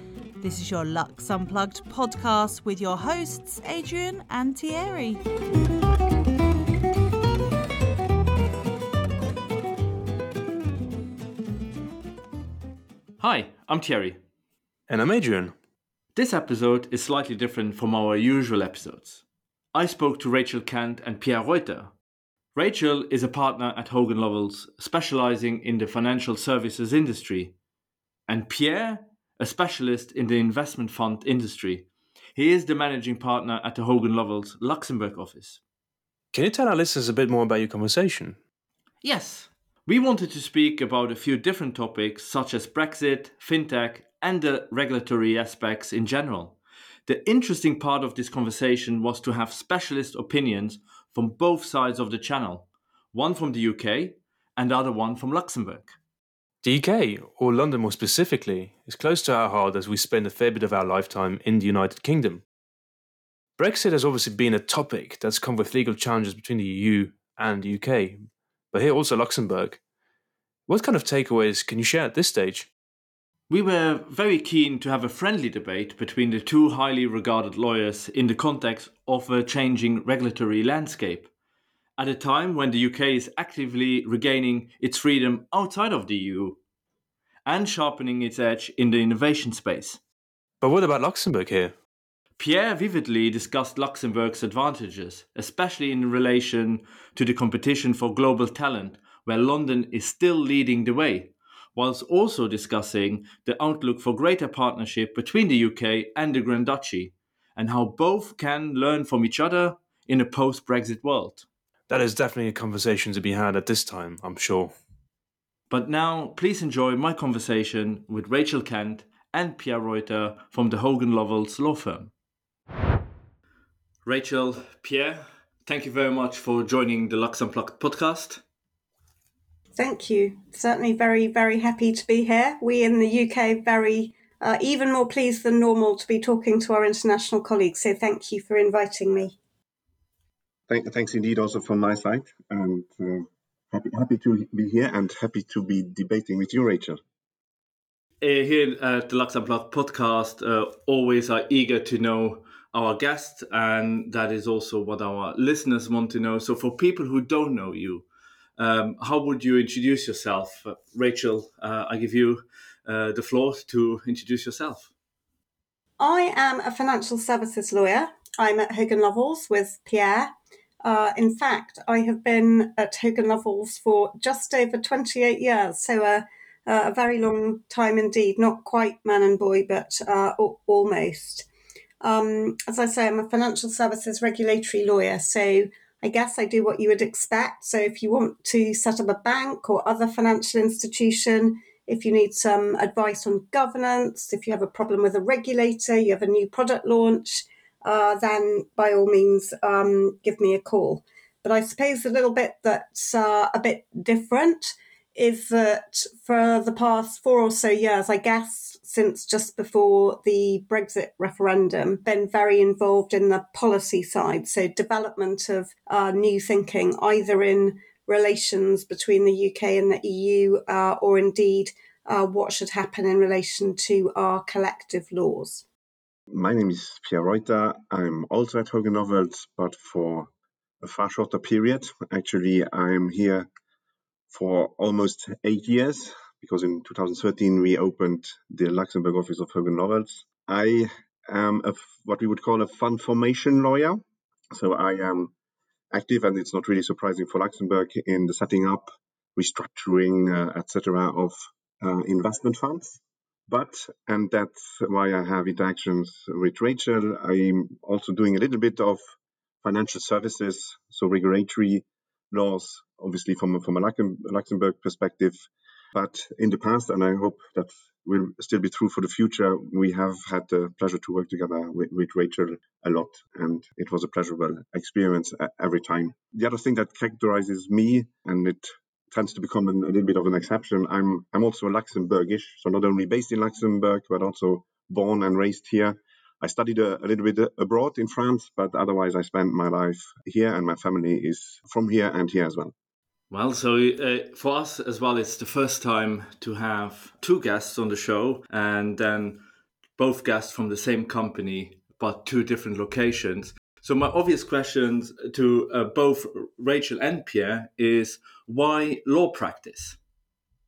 This is your Lux Unplugged podcast with your hosts, Adrian and Thierry. Hi, I'm Thierry. And I'm Adrian. This episode is slightly different from our usual episodes. I spoke to Rachel Kent and Pierre Reuter. Rachel is a partner at Hogan Lovells, specializing in the financial services industry, and Pierre, a specialist in the investment fund industry. He is the managing partner at the Hogan Lovells Luxembourg office. Can you tell our listeners a bit more about your conversation? Yes. We wanted to speak about a few different topics such as Brexit, fintech, and the regulatory aspects in general. The interesting part of this conversation was to have specialist opinions from both sides of the channel one from the UK and the other one from Luxembourg. The UK, or London more specifically, is close to our heart as we spend a fair bit of our lifetime in the United Kingdom. Brexit has obviously been a topic that's come with legal challenges between the EU and the UK, but here also Luxembourg. What kind of takeaways can you share at this stage? We were very keen to have a friendly debate between the two highly regarded lawyers in the context of a changing regulatory landscape. At a time when the UK is actively regaining its freedom outside of the EU and sharpening its edge in the innovation space. But what about Luxembourg here? Pierre vividly discussed Luxembourg's advantages, especially in relation to the competition for global talent, where London is still leading the way, whilst also discussing the outlook for greater partnership between the UK and the Grand Duchy, and how both can learn from each other in a post Brexit world. That is definitely a conversation to be had at this time, I'm sure. But now, please enjoy my conversation with Rachel Kent and Pierre Reuter from the Hogan Lovells law firm. Rachel, Pierre, thank you very much for joining the Lux Unplugged podcast. Thank you. Certainly very, very happy to be here. We in the UK very uh, even more pleased than normal to be talking to our international colleagues. So thank you for inviting me. Thank, thanks indeed also from my side. And uh, happy, happy to be here and happy to be debating with you, Rachel. Uh, here at the Lux Unplugged podcast, uh, always are eager to know our guests, and that is also what our listeners want to know. So, for people who don't know you, um, how would you introduce yourself? Uh, Rachel, uh, I give you uh, the floor to introduce yourself. I am a financial services lawyer. I'm at Hogan Lovells with Pierre. Uh, in fact, I have been at Hogan Lovells for just over 28 years, so a, a very long time indeed. Not quite man and boy, but uh, almost. Um, as I say, I'm a financial services regulatory lawyer, so I guess I do what you would expect. So if you want to set up a bank or other financial institution, if you need some advice on governance, if you have a problem with a regulator, you have a new product launch, uh, then by all means um, give me a call. But I suppose a little bit that's uh, a bit different is that for the past four or so years, I guess since just before the Brexit referendum, been very involved in the policy side. So, development of uh, new thinking, either in relations between the UK and the EU, uh, or indeed uh, what should happen in relation to our collective laws. My name is Pierre Reuter. I'm also at Hogan but for a far shorter period. Actually, I'm here for almost eight years because in 2013 we opened the Luxembourg office of Hogan Lovells. I am a, what we would call a fund formation lawyer. So I am active, and it's not really surprising for Luxembourg in the setting up, restructuring, uh, etc., of uh, investment funds. But, and that's why I have interactions with Rachel, I'm also doing a little bit of financial services, so regulatory laws, obviously from, from a Luxembourg perspective. But in the past, and I hope that will still be true for the future, we have had the pleasure to work together with, with Rachel a lot, and it was a pleasurable experience every time. The other thing that characterizes me, and it tends to become an, a little bit of an exception, I'm I'm also Luxembourgish, so not only based in Luxembourg, but also born and raised here. I studied a, a, little bit uh, abroad in France, but otherwise I spent my life here, and my family is from here and here as well. Well, so uh, for us as well, it's the first time to have two guests on the show and then both guests from the same company, but two different locations. So, my obvious questions to uh, both Rachel and Pierre is why law practice?